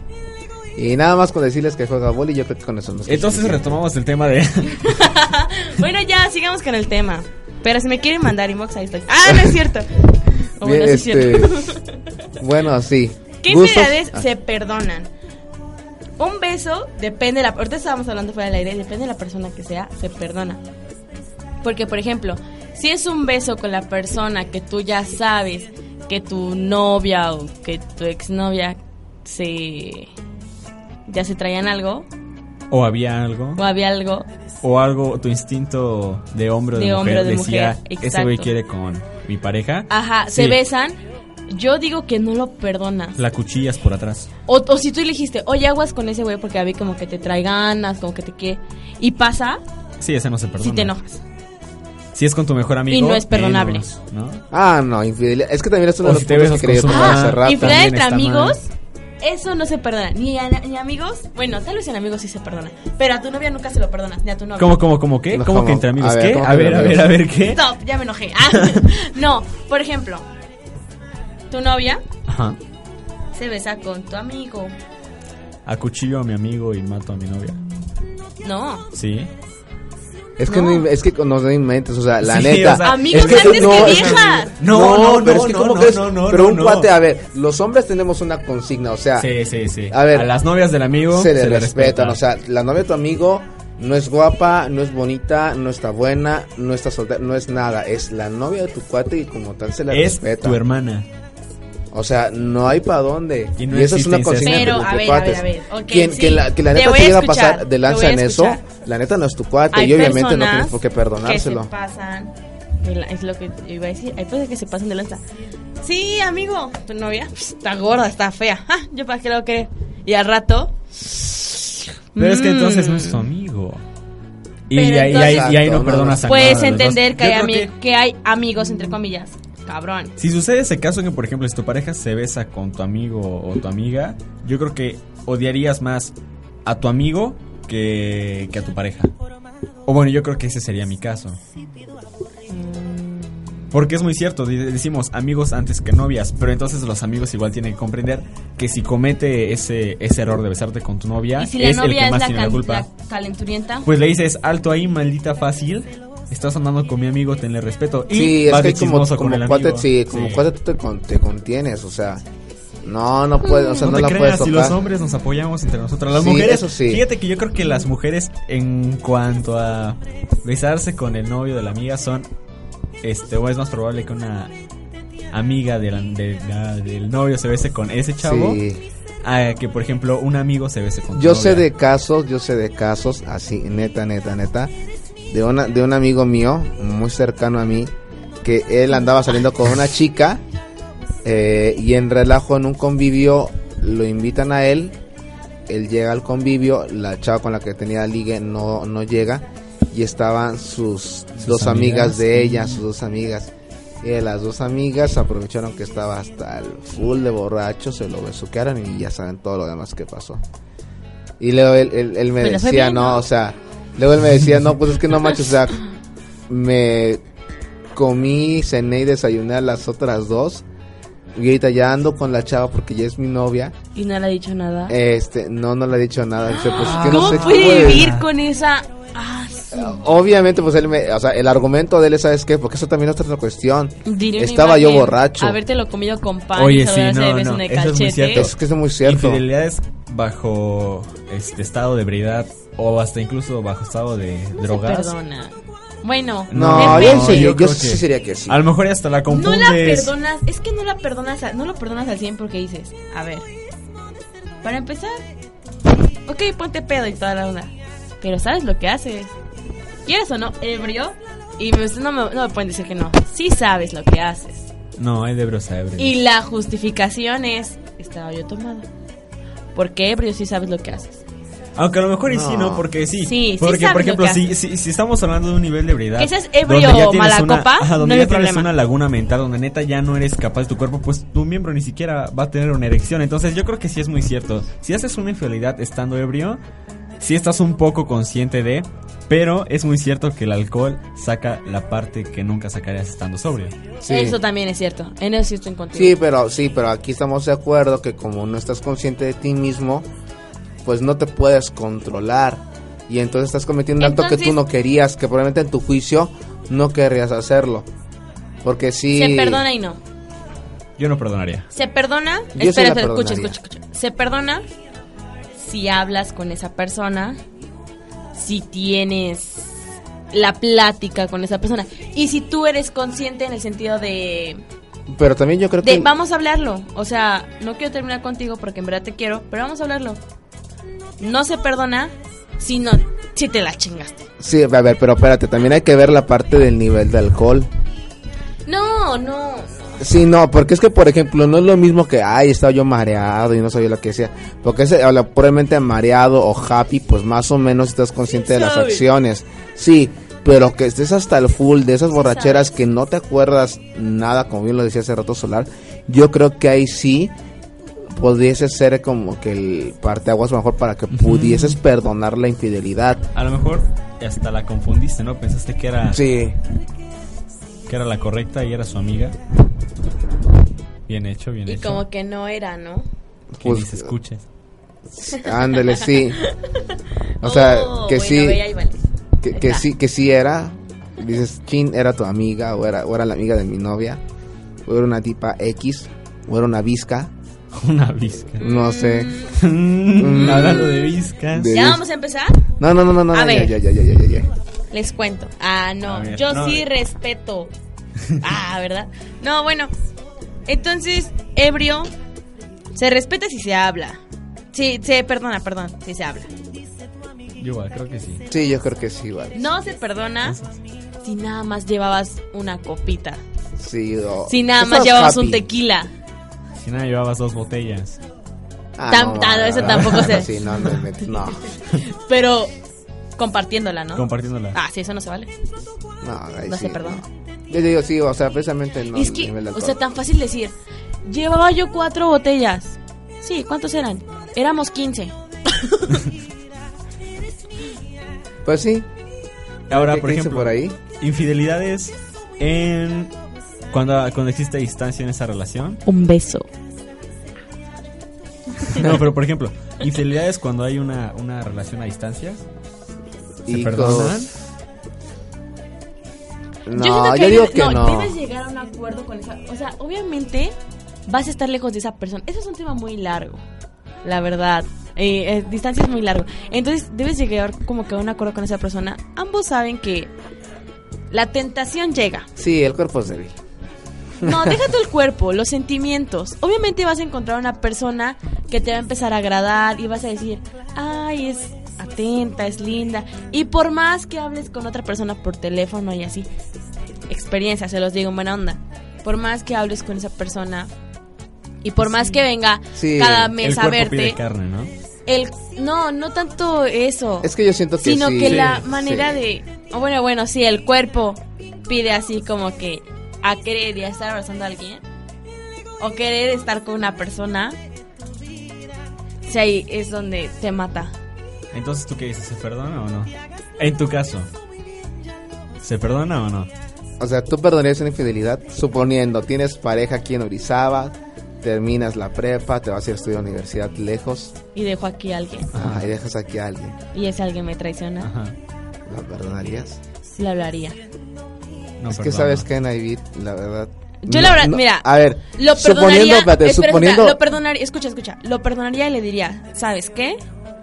Y nada más con decirles que juega boli, yo creo que con eso nos Entonces retomamos el tema de. Bueno, ya, sigamos con el tema. Pero si me quieren mandar inbox, ahí estoy. ¡Ah, no es cierto! O Ah, bueno, este, sí es cierto. bueno, sí. ¿Qué Gustos- infidelidades Ah, se perdonan? Un beso depende de la. Ahorita estábamos hablando fuera del aire, depende de la persona que sea, se perdona. Porque, por ejemplo, si es un beso con la persona que tú ya sabes que tu novia o que tu exnovia se. ya se traían algo, O había algo. o había algo, O algo, tu instinto de hombre o de, De mujer hombre o de decía: mujer, Ese güey exacto. quiere con mi pareja. ajá, Sí. se besan, yo digo que no lo perdonas. La cuchillas por atrás. O, o si tú le dijiste, oye, aguas con ese güey porque a mí como que te trae ganas, como que te quiere. Y pasa, Sí, esa no se perdona. si te enojas. Si es con tu mejor amigo. Y no es perdonable. menos, ¿no? Ah, no, infidelidad. Es que también es uno O de los si te puntos que besas quería con su tocar mamá. hace rato. Infidelidad también Ah, entre está amigos, eso no se perdona. Ni a ni amigos, bueno, tal vez en amigos sí se perdona. Pero a tu novia nunca se lo perdonas, ni a tu novia. ¿Cómo, cómo, cómo qué? No, ¿Cómo ¿cómo? que entre amigos A ver, qué? ¿cómo que A ver, entre a ver, amigos? a ver qué. Stop, ya me enojé. Ah, no, por ejemplo, tu novia Ajá. se besa con tu amigo. Acuchillo a mi amigo y mato a mi novia. No. Sí. Es que, no. No. in- es que con- no, no inventes, o sea, la Sí, neta. o sea, Amigos es que antes no, que es- viejas. No, no, pero no, es que no, ¿cómo no, crees? no, no, Pero un no. cuate, a ver, los hombres tenemos una consigna, o sea, Sí, sí, sí. A ver. las novias del amigo se le les respetan, o sea, la novia de tu amigo no es guapa, no es bonita, no está buena, no está soltera, no es nada, es la novia de tu cuate y como tal se la es respeta. tu hermana. O sea, no hay para dónde. Y, Y no eso es existe una incesto. consigna Pero, entre a ver, cuates. a ver, a ver, ok, Quien, sí. quien la, que la Te neta voy te a llega a escuchar, pasar de te voy lanza a en eso, escuchar. la neta no es tu cuate Hay y obviamente no personas tienes por qué Que perdonárselo. se pasan. de la- Es lo que yo iba a decir. Hay personas que se pasan de lanza. Sí, amigo, tu novia pf, está gorda, está fea. Ah, yo para qué lo querer. Y al rato. Pero es que mm, entonces no es tu amigo. Y, Pero ahí, y ahí- y ahí entonces- no perdonas a Puedes nada de los dos. entender que Yo hay, creo ami- que que hay amigos, entre comillas. Cabrón. Si sucede ese caso que, por ejemplo, si tu pareja se besa con tu amigo o tu amiga, yo creo que odiarías más a tu amigo que, que a tu pareja. O bueno, yo creo que ese sería mi caso. Porque es muy cierto, di- decimos amigos antes que novias, pero entonces los amigos igual tienen que comprender que si comete ese, ese error de besarte con tu novia, Y si la es el novia que es más la, tiene la can- culpa. la calenturienta. Pues le dices, alto ahí, maldita fácil. Estás andando con mi amigo, tenle respeto. Y Sí, es vas de que como, chismoso con como el cuate, amigo. sí, como cuate tú te, con- te contienes, o sea, no, no puedes, o sea, no, no, te la puedes creas, si tocar. los hombres nos apoyamos entre nosotros. Las Sí, mujeres, eso sí. fíjate que yo creo que las mujeres, en cuanto a besarse con el novio de la amiga, son. Este, o es más probable que una amiga de la- de la- del novio se bese con ese chavo Sí. a que, por ejemplo, un amigo se bese con tu Yo sé novia? de casos, yo sé de casos, así, neta, neta, neta, de, una, de un amigo mío, muy cercano a mí, que él andaba saliendo con una chica eh, y en relajo, en un convivio, lo invitan a él, él llega al convivio, la chava con la que tenía ligue no, no llega y estaban sus, dos amigas, amigas, de ella, sus dos amigas. Y de las dos amigas aprovecharon que estaba hasta el full de borracho, se lo besuquearon y ya saben todo lo demás que pasó. Y luego él, él- él me Pero fue decía, bien, no, ¿no? o sea, luego él me decía, no, pues es que no macho, o sea, me comí, cené y desayuné a las otras dos. Y ahorita ya ando con la chava porque ya es mi novia. Y no le ha dicho nada. Este, no, no le he dicho nada. Dice, pues, es que no Ah. ¿Cómo sé cómo puede de- vivir con esa... Ah, sí. Obviamente, pues él me, o sea, el argumento de él, ¿sabes qué? Porque eso también es otra cuestión. Diría una Estaba yo imagen, borracho. Habértelo comido con pan. Oye, y saludarse sí, no, de beso no, en el eso es muy cachete. cierto. Es que es muy cierto. Infidelidades bajo este estado de ebriedad o hasta incluso bajo estado de No se drogas. perdona. Bueno, No, yo depende. en serio, yo creo sí que- sería que sí. A lo mejor ya hasta la No confundes. la perdonas, es que no la perdonas, a- no lo perdonas al 100 porque dices, a ver, para empezar, ok, ponte pedo y toda la onda, pero sabes lo que haces, quieres o no, ebrio, y me- no me, no me pueden decir que no, sí sabes lo que haces, No, hay de brosa ebrio. y la justificación es, estaba yo tomada, porque ebrio sí sabes lo que haces, Aunque a lo mejor y sí, No. ¿no? Porque sí. Sí, sí porque, sabes por lo ejemplo, que si, haces. si, si estamos hablando de un nivel de ebriedad. Que seas ebrio donde ya o tienes mala una- copa, ajá, donde no ya hay tienes problema. una laguna mental donde neta ya no eres capaz tu cuerpo, pues tu miembro ni siquiera va a tener una erección. Entonces yo creo que sí es muy cierto. Si haces una infidelidad estando ebrio, sí estás un poco consciente de. Pero es muy cierto que el alcohol saca la parte que nunca sacarías estando sobrio. Sí. eso también es cierto, en eso sí estoy contigo. Sí, pero sí, pero aquí estamos de acuerdo que como no estás consciente de ti mismo, pues no te puedes controlar y entonces estás cometiendo un acto que tú Entonces- no querías, que probablemente en tu juicio no querrías hacerlo. Porque sí Se perdona y no. Yo no perdonaría. Se perdona. Yo sí espera, la espera, escucha, perdonaría. escucha, escucha. Se perdona si hablas con esa persona, si tienes la plática con esa persona y si tú eres consciente en el sentido de, pero también yo creo de que vamos a hablarlo. O sea, no quiero terminar contigo porque en verdad te quiero, pero vamos a hablarlo. No se perdona si no, si te la chingaste. Sí, a ver, pero espérate, también hay que ver la parte del nivel de alcohol. No, no, no. Sí, no, porque es que, por ejemplo, no es lo mismo que, ay, estaba yo mareado y no sabía lo que sea. Porque ese, o la- probablemente mareado o happy, pues más o menos estás consciente de las sabes. acciones. Sí, pero que estés hasta el full de esas borracheras que no te acuerdas nada, como bien lo decía hace rato Solar, yo creo que ahí sí pudiese ser como que el parteaguas mejor para que pudieses perdonar la infidelidad. A lo mejor hasta la confundiste, ¿no? Pensaste que era, Sí, que era la correcta y era su amiga. Bien hecho, bien Y hecho. como que no era, ¿no? que pues- ni se escuche. ándele, sí. O sea, Oh, que bueno, sí. ve, ahí vale. que, Ahí que está. sí que sí era dices chin era tu amiga o era o era la amiga de mi novia o era una tipa X o era una visca Una visca. no sé Mm, Hablando de viscas. De- ¿Ya vamos a empezar? no no no no no A ya, ver. ya, ya, ya, ya, ya. Les cuento. Ah, no, A ver, yo no, sí eh. respeto. Ah, ¿verdad? No, bueno. Entonces, ebrio, se respeta si se habla. Sí, se perdona, perdón, si se habla. Yo igual, creo que sí. sí yo creo que sí vale No se perdona si nada más llevabas una copita. sí o- Si nada más Estás llevabas un happy. tequila. Si nada, llevabas dos botellas. Ah, Tam- ah, no, eso tampoco sé. sí no no, me- no, Pero compartiéndola, ¿no? Compartiéndola. ah, sí, eso no se vale. no, ahí No se sí, perdona. no. yo digo sí o sea precisamente no es el que, nivel de o sea, alcohol. tan fácil decir. Llevaba yo cuatro botellas. Sí, ¿cuántos eran? Éramos 15. pues sí Ahora, ¿qué- por qué hizo ejemplo, por ahí infidelidades en. Cuando, cuando existe distancia en esa relación. Un beso. No, pero por ejemplo, infidelidades cuando hay una, una relación a distancia. ¿Se perdonan? no yo, hay- digo que no, Debes llegar a un acuerdo con esa. O sea, obviamente vas a estar lejos de esa persona. Eso es un tema muy largo, la verdad. Eh, eh, distancia es muy largo. Entonces debes llegar como que a un acuerdo con esa persona. Ambos saben que la tentación llega. sí el cuerpo es débil No, déjate el cuerpo, los sentimientos. Obviamente vas a encontrar una persona que te va a empezar a agradar y vas a decir, ay, es atenta, es linda. Y por más que hables con otra persona por teléfono y así, experiencia, se los digo en buena onda. Por más que hables con esa persona y por más que venga Sí, cada El mes a cuerpo pide verte, carne, ¿no? el, no, no tanto eso Es que yo siento que sino sí, que la sí. manera de oh, bueno bueno sí el cuerpo pide así como que a querer ya estar abrazando a alguien o querer estar con una persona sí ahí es donde te mata Entonces, ¿tú qué dices? ¿Se perdona o no? En tu caso, ¿se perdona o no? O sea, tú perdonarías una infidelidad suponiendo tienes pareja aquí en Orizaba, terminas la prepa, te vas a ir a estudiar a la universidad lejos y dejo aquí a alguien ah, y dejas aquí a alguien. y ese alguien me traiciona Ajá. ¿La perdonarías? le hablaría No, es que perdona. sabes que en Navid, la verdad. Yo la verdad, mira, A ver, lo perdonaría suponiendo, espérate, espera, espera, suponiendo. lo perdonaría escucha escucha lo perdonaría y le diría sabes qué